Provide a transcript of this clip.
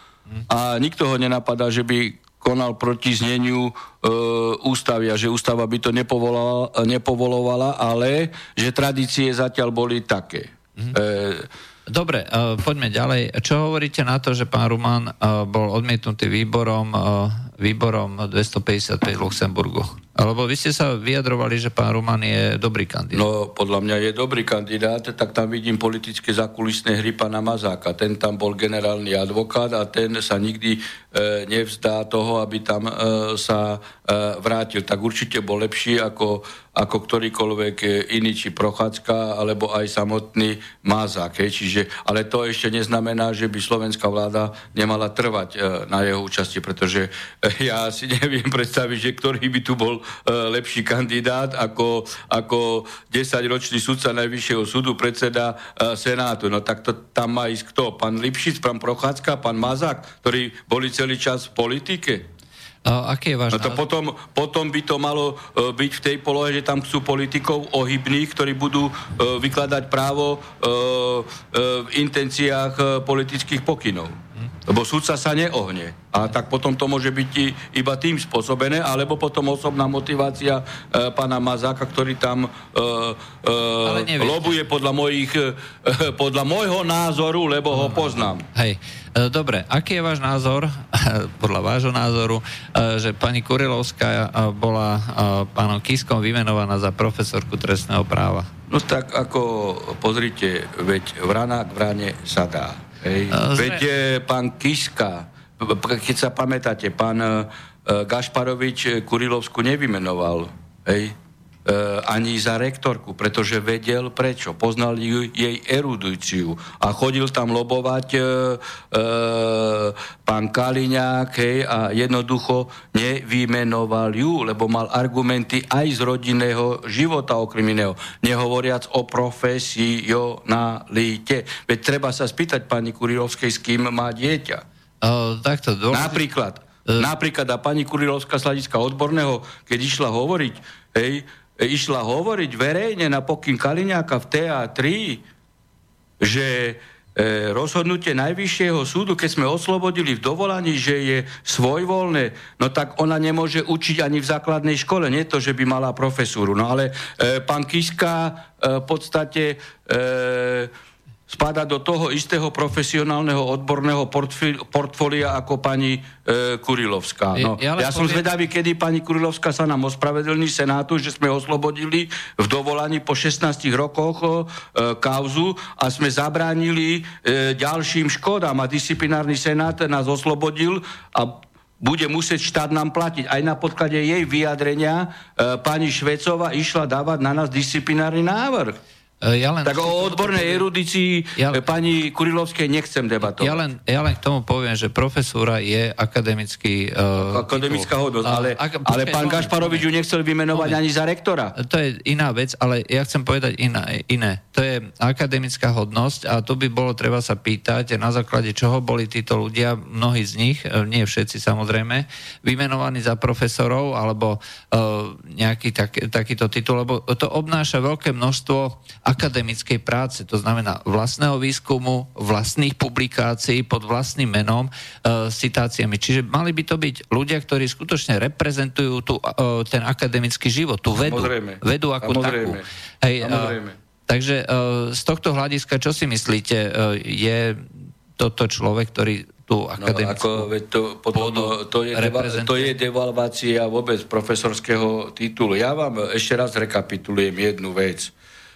a nikto ho nenapadá, že by konal proti zneniu e, ústavy a že ústava by to nepovolovala, nepovolovala, ale že tradície zatiaľ boli také. Mm-hmm. E, Dobre, uh, poďme ďalej. Čo hovoríte na to, že pán Ruman uh, bol odmietnutý výborom, uh, výborom 255 v Luxemburgu? Lebo vy ste sa vyjadrovali, že pán Roman je dobrý kandidát. No, podľa mňa je dobrý kandidát, tak tam vidím politické zakulisné hry pána Mazáka. Ten tam bol generálny advokát a ten sa nikdy e, nevzdá toho, aby tam e, sa e, vrátil. Tak určite bol lepší ako ako ktorýkoľvek e, iný, či Prochádzka, alebo aj samotný Mázák. Hej. Čiže, ale to ešte neznamená, že by slovenská vláda nemala trvať e, na jeho účasti, pretože e, ja si neviem predstaviť, že ktorý by tu bol lepší kandidát ako, ako 10-ročný sudca Najvyššieho súdu, predseda Senátu. No tak to tam má ísť kto? Pán Lipšic, pán Prochádzka, pán Mazák, ktorí boli celý čas v politike? A aký je váš no to potom, potom by to malo uh, byť v tej polohe, že tam chcú politikov ohybných, ktorí budú uh, vykladať právo uh, uh, v intenciách uh, politických pokynov. Lebo sudca sa neohne. A tak potom to môže byť iba tým spôsobené, alebo potom osobná motivácia e, pána Mazáka, ktorý tam e, e, lobuje podľa, mojich, e, podľa môjho názoru, lebo ho poznám. Hej. E, dobre, aký je váš názor, podľa vášho názoru, e, že pani Kurilovská e, bola pánom Kiskom vymenovaná za profesorku trestného práva? No tak ako, pozrite, veď vrana k vrane sa dá. Hej. Uh, Veď je pán Kiska, keď sa pamätáte, pán uh, Gašparovič Kurilovsku nevymenoval. Hej. Uh, ani za rektorku, pretože vedel prečo. Poznal ju, jej erudíciu a chodil tam lobovať uh, uh, pán Kaliňák hej, a jednoducho nevymenoval ju, lebo mal argumenty aj z rodinného života okrem iného, nehovoriac o profesionalite. Veď treba sa spýtať pani Kurilovskej, s kým má dieťa. Uh, takto, dôležitý... Napríklad. Uh... Napríklad a pani Kurilovská z hľadiska odborného, keď išla hovoriť, hej, išla hovoriť verejne na pokyn Kaliňáka v TA3, že e, rozhodnutie Najvyššieho súdu, keď sme oslobodili v dovolaní, že je svojvoľné, no tak ona nemôže učiť ani v základnej škole, nie to, že by mala profesúru. No ale e, pán Kiska e, v podstate e, spada do toho istého profesionálneho odborného portfólia ako pani e, Kurilovská. No, ja, ja som poviem... zvedavý, kedy pani Kurilovská sa nám ospravedlní Senátu, že sme oslobodili v dovolaní po 16 rokoch e, kauzu a sme zabránili e, ďalším škodám a disciplinárny senát nás oslobodil a bude musieť štát nám platiť. Aj na podklade jej vyjadrenia e, pani Švecova išla dávať na nás disciplinárny návrh. E, ja len tak o odbornej erudícii ja, e, pani Kurilovskej nechcem debatovať. Ja len, ja len k tomu poviem, že profesúra je akademický... Uh, Akademická hodnosť, ale, ak, ale pán Gašparovič ju nechcel vymenovať ani za rektora. To je iná vec, ale ja chcem povedať iná, iné. To je akademická hodnosť a tu by bolo treba sa pýtať, na základe čoho boli títo ľudia, mnohí z nich, nie všetci samozrejme, vymenovaní za profesorov alebo uh, nejaký tak, takýto titul, lebo to obnáša veľké množstvo akademickej práce, to znamená vlastného výskumu, vlastných publikácií pod vlastným menom, e, citáciami. Čiže mali by to byť ľudia, ktorí skutočne reprezentujú tú, e, ten akademický život, tú vedu, Samozrejme. vedu ako takú. Hej, e, takže e, z tohto hľadiska, čo si myslíte, je toto človek, ktorý tú akademickú no, ako, to, potom, to, je deva, to je devalvácia vôbec profesorského titulu. Ja vám ešte raz rekapitulujem jednu vec.